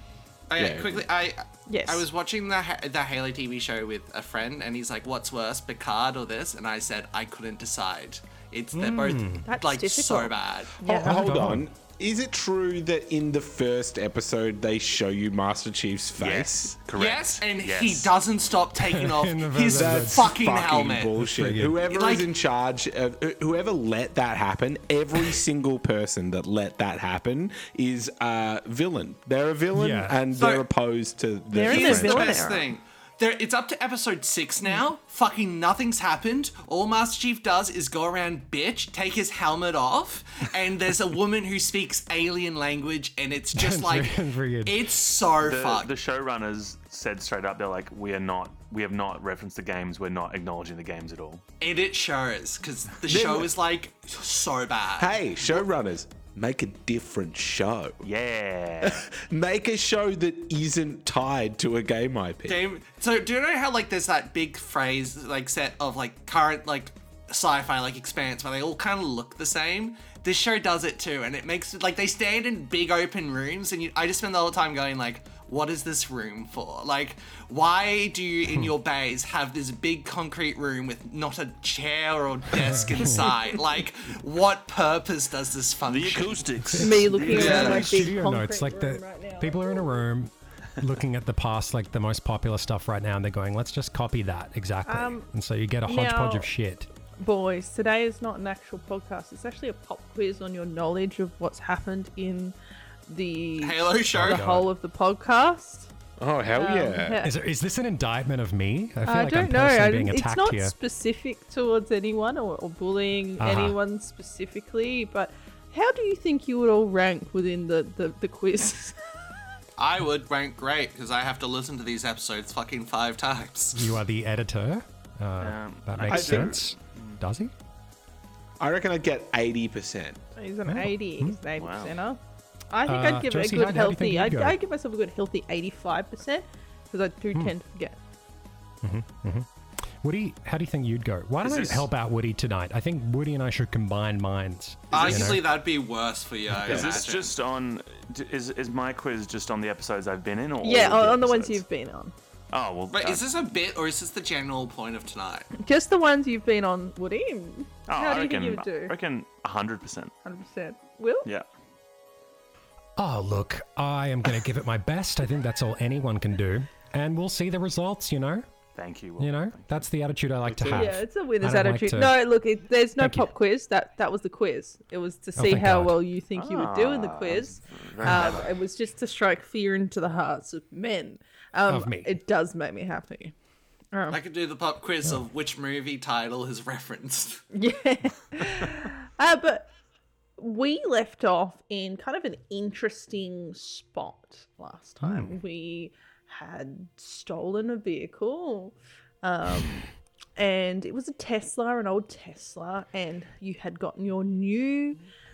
Okay, Yeah. quickly. I Yes. I was watching the Ha- the Haley TV show with a friend, and he's like, "What's worse, Picard or this?" And I said, "I couldn't decide. It's they're both That's like so difficult. bad." Yeah. Ho- hold Hold on. on. Is it true that in the first episode they show you Master Chief's face? Yes, correct. Yes, and Yes. he doesn't stop taking off In the his very That's fucking, helmet. bullshit. Friggin- Whoever Like- is in charge, of, wh- whoever let that happen, every single person that let that happen is a villain. They're a villain, Yeah. and So- they're opposed to. The They're in their Here's the villain best era. Hmm. thing. There, it's up to episode six now. Fucking nothing's happened. All Master Chief does is go around, bitch, take his helmet off, and there's a woman who speaks alien language, and it's just That's like very- very good. it's so The, fucked. the showrunners said straight up, they're like, we are not, we have not referenced the games. We're not acknowledging the games at all. And it shows because the show is like so bad. Hey, showrunners, make a different show. Yeah. Make a show that isn't tied to a game IP. Game. So do you know how like there's that big phrase like set of like current like sci-fi like expanse where they all kind of look the same. This show does it too, and it makes it like they stand in big open rooms, and you, I just spend the whole time going like, what is this room for? Like, why do you in your bays have this big concrete room with not a chair or desk inside? like, what purpose does this the function? acoustics. Me looking Yeah. around like like big uh, studio notes, like concrete the room right now. people are in a room looking at the past, like the most popular stuff right now, and they're going, "Let's just copy that exactly." and so you get a hodgepodge Um, now- of shit. Boys, today is not an actual podcast. It's actually a pop quiz on your knowledge of what's happened in the Halo show. the whole of the podcast. Um, Oh hell yeah! Yeah. Is, there, is this an indictment of me? I feel uh, I like don't I'm know. I personally didn't- being it's attacked not here. specific towards anyone or, or bullying Uh-huh. anyone specifically, but how do you think you would all rank within the, the, the quiz? I would rank great because I have to listen to these episodes fucking five times. You are the editor. Uh, Um, that I makes do- sense. Does he? I reckon I get eighty percent. He's an 80. He's an 80 Wow. percenter. I think Hmm. Uh, I'd give Josie, it a how good do- how do you think healthy. you'd I'd, go? I'd give myself a good healthy 85% because I do Hmm. tend to forget. Woody, how do you think you'd go? Why don't Is I this- help out Woody tonight? I think Woody and I should combine minds. you know? Arguably, that'd be worse for you. I Is this imagine. just on? d- Is is my quiz just on the episodes I've been in, or Yeah, all on, on the ones episodes? you've been on. Oh well. Wait, uh, is this a bit or is this the general point of tonight? Just the ones you've been on, Woody. oh, How do you I reckon, think you would I do? reckon hundred percent. 100%. Will? Yeah. Oh, look, I am going to give it my best. I think that's all anyone can do. and we'll see the results. You know, Thank you. Will. you know, Thank that's the attitude I like to have. Yeah, it's a winner's I don't like attitude. to- No, look, it, there's no Thank you. Oh, pop quiz. That that was the quiz. It was to see thank how God. well you think you would do in the Ah, quiz. very Um, clever. it was just to strike fear into the hearts of men. Um, Of me. It does make me happy. I could do the pop quiz of which movie title is referenced. Yeah. uh, but we left off in kind of an interesting spot last time. We had stolen a vehicle. Um, and it was a Tesla, an old Tesla, and you had gotten your new